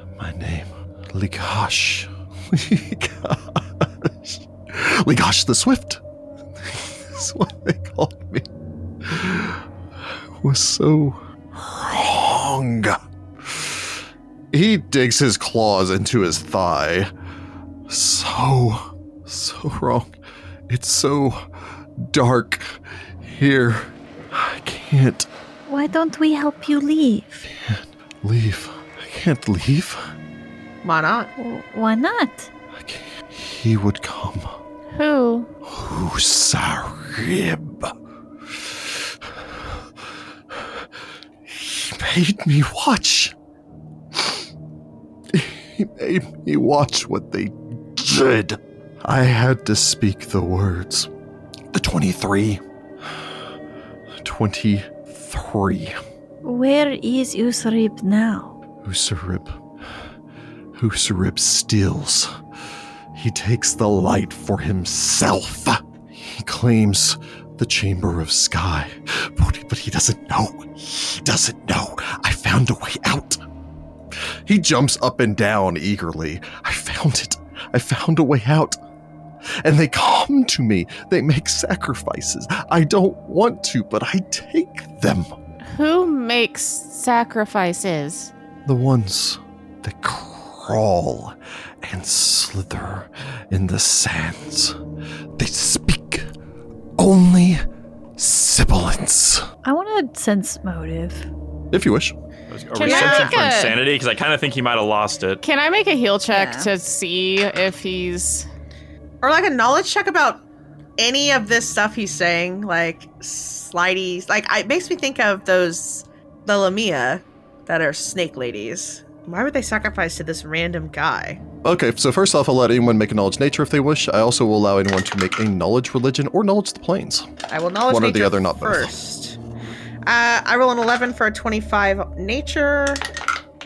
My name, Ligash. Ligash. Ligash the Swift. That's what they called me. I was so wrong. He digs his claws into his thigh. So, so wrong. It's so dark here. I can't Why don't we help you leave? leave. I can't leave. Why not? W- Why not? I can't. He would come. Who? Husarib. He made me watch. He made me watch what they did. I had to speak the words. The 23. 23. Where is Usrib now? Usarib. Usarib steals. He takes the light for himself. He claims the Chamber of Sky. But, but he doesn't know. He doesn't know. I found a way out. He jumps up and down eagerly. I found it. I found a way out. And they come to me. They make sacrifices. I don't want to, but I take them. Who makes sacrifices? the ones that crawl and slither in the sands. They speak only sibilance. I want to sense motive. If you wish. Are Can we I searching make for a- insanity? Because I kind of think he might have lost it. Can I make a heal check Yeah. to see if he's Or like a knowledge check about any of this stuff he's saying, like slideys. Like I- it makes me think of those the Lamia that are snake ladies. Why would they sacrifice to this random guy? Okay, so first off, I'll let anyone make a knowledge nature if they wish. I also will allow anyone to make a knowledge religion or knowledge the planes. I will knowledge One or the nature other, not both. first. Uh, I roll an 11 for a 25 nature,